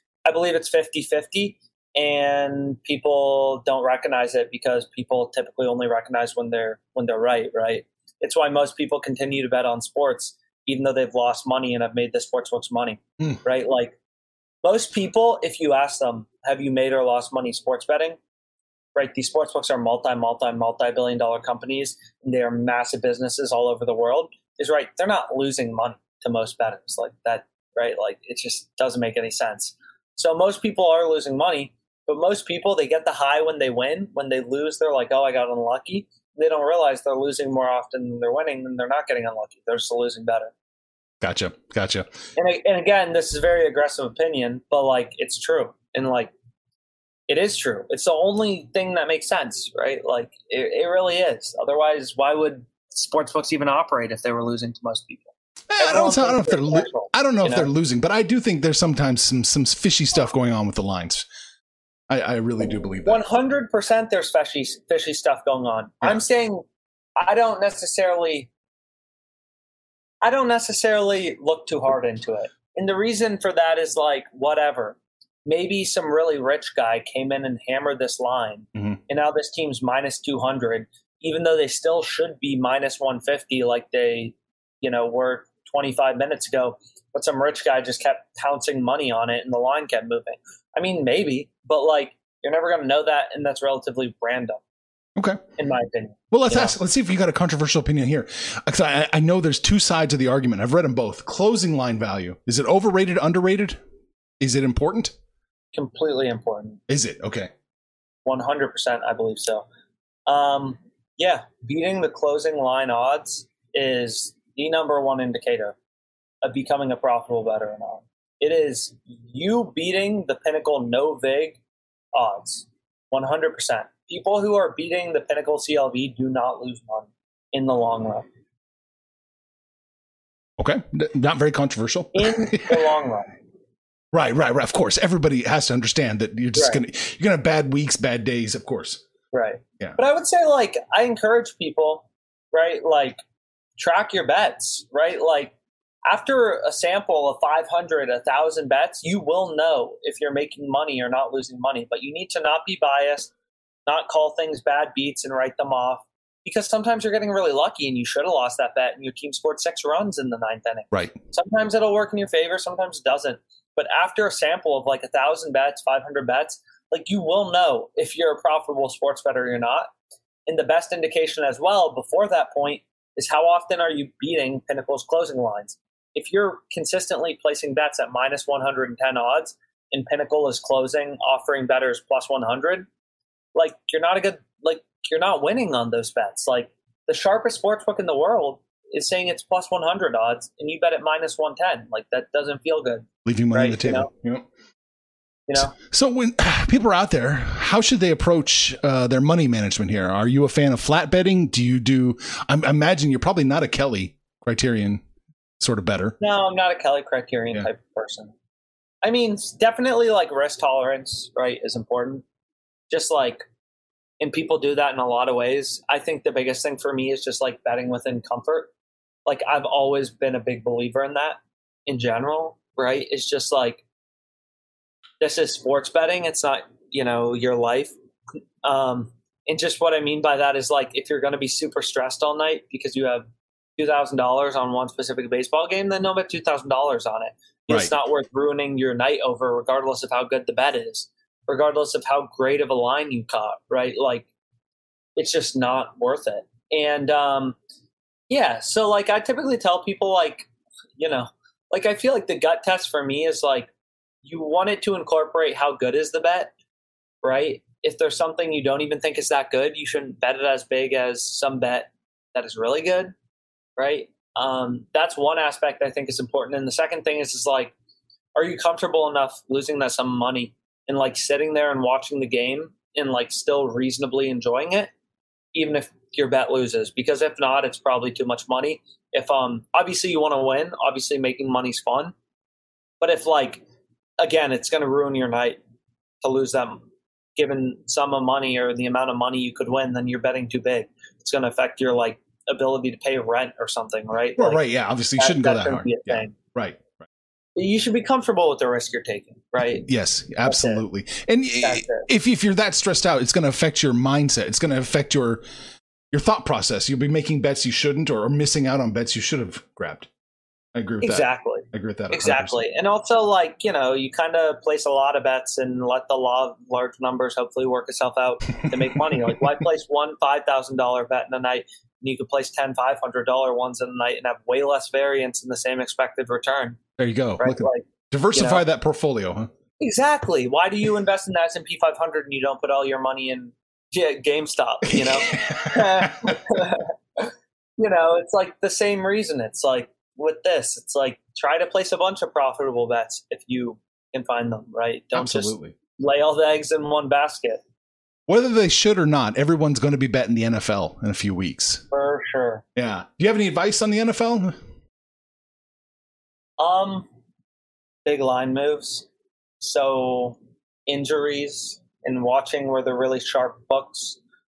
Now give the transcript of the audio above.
I believe it's 50 50 and people don't recognize it because people typically only recognize when they're when they're right right it's why most people continue to bet on sports even though they've lost money and have made the sports books money mm. right like most people if you ask them have you made or lost money sports betting right these sports books are multi multi multi billion dollar companies and they are massive businesses all over the world is right they're not losing money to most bettors like that right like it just doesn't make any sense so most people are losing money, but most people they get the high when they win. When they lose, they're like, "Oh, I got unlucky." They don't realize they're losing more often than they're winning, and they're not getting unlucky. They're just losing better. Gotcha, gotcha. And and again, this is a very aggressive opinion, but like it's true, and like it is true. It's the only thing that makes sense, right? Like it, it really is. Otherwise, why would sports books even operate if they were losing to most people? Eh, I don't, I don't know if they're lo- I don't know if know? they're losing, but I do think there's sometimes some some fishy stuff going on with the lines. I, I really do believe that. One hundred percent, there's fishy fishy stuff going on. Yeah. I'm saying I don't necessarily I don't necessarily look too hard into it, and the reason for that is like whatever. Maybe some really rich guy came in and hammered this line, mm-hmm. and now this team's minus two hundred, even though they still should be minus one fifty, like they you know were 25 minutes ago, but some rich guy just kept pouncing money on it and the line kept moving. I mean, maybe, but like you're never going to know that, and that's relatively random. Okay. In my opinion. Well, let's ask. Let's see if you got a controversial opinion here. Because I, I know there's two sides of the argument. I've read them both. Closing line value is it overrated, underrated? Is it important? Completely important. Is it okay? One hundred percent, I believe so. Um, yeah, beating the closing line odds is the number one indicator of becoming a profitable bettor or not. It is you beating the Pinnacle no vig odds, 100%. People who are beating the Pinnacle CLV do not lose money in the long run. Okay, not very controversial. In the long run. Right, right, right. Of course, everybody has to understand that you're just right. gonna you're gonna have bad weeks, bad days. Of course. Right. Yeah. But I would say, like, I encourage people, right? Like, track your bets, right? Like after a sample of 500, 1,000 bets, you will know if you're making money or not losing money. But you need to not be biased, not call things bad beats and write them off. Because sometimes you're getting really lucky and you should have lost that bet and your team scored six runs in the ninth inning. Right. Sometimes it'll work in your favor, sometimes it doesn't. But after a sample of like a thousand bets, 500 bets, like you will know if you're a profitable sports bettor or you're not. And the best indication as well before that point is how often are you beating Pinnacle's closing lines? If you're consistently placing bets at minus 110 odds and Pinnacle is closing, offering bettors plus 100, like you're not a good, like you're not winning on those bets. Like the sharpest sportsbook in the world is saying it's plus 100 odds and you bet at minus 110. Like that doesn't feel good. Leaving money right? on the table. You know? Yep. You know? So when people are out there, how should they approach uh, their money management here? Are you a fan of flat betting? Do you do? I imagine you're probably not a Kelly criterion sort of bettor. No, I'm not a Kelly criterion yeah. type of person. I mean, definitely like risk tolerance, right, is important. Just like and people do that in a lot of ways. I think the biggest thing for me is just like betting within comfort. Like I've always been a big believer in that in general, right? It's just like this is sports betting. It's not, you know, your life. Um, and just what I mean by that is like if you're going to be super stressed all night because you have two thousand dollars on one specific baseball game, then no bet two thousand dollars on it. It's not worth ruining your night over, regardless of how good the bet is, regardless of how great of a line you caught. Right? Like it's just not worth it. And um, yeah, so like I typically tell people like, you know, like I feel like the gut test for me is like you want it to incorporate how good is the bet, right? If there's something you don't even think is that good, you shouldn't bet it as big as some bet that is really good, right? Um, that's one aspect I think is important. And the second thing is is like, are you comfortable enough losing that some money and like sitting there and watching the game and like still reasonably enjoying it, even if your bet loses? Because if not, it's probably too much money. If um obviously you want to win, obviously making money's fun. But if like again, it's going to ruin your night to lose them given sum of money or the amount of money you could win, then you're betting too big. It's going to affect your like ability to pay rent or something, right? Well, Like, right. Yeah. Obviously, you shouldn't go that that hard. Yeah, right. You should be comfortable with the risk you're taking, right? Yes, absolutely. And That's if if you're that stressed out, it's going to affect your mindset. It's going to affect your your thought process. You'll be making bets you shouldn't, or missing out on bets you should have grabbed. I agree with that. Exactly. I agree with that. 100%. Exactly. And also, like, you know, you kind of place a lot of bets and let the law of large numbers hopefully work itself out to make money. Like, why place one $5,000 bet in a night and you could place 10 $500 ones in a night and have way less variance in the same expected return? There you go. Right? Like, diversify you know. that portfolio, huh? exactly. Why do you invest in the S&P 500 and you don't put all your money in GameStop, you know? you know, it's like the same reason. It's like with this, it's like try to place a bunch of profitable bets if you can find them, right? Don't Absolutely. just lay all the eggs in one basket Whether they should or not, everyone's going to be betting the NFL in a few weeks. for sure. Yeah. Do you have any advice on the NFL? Um, big line moves. So injuries and watching where the really sharp books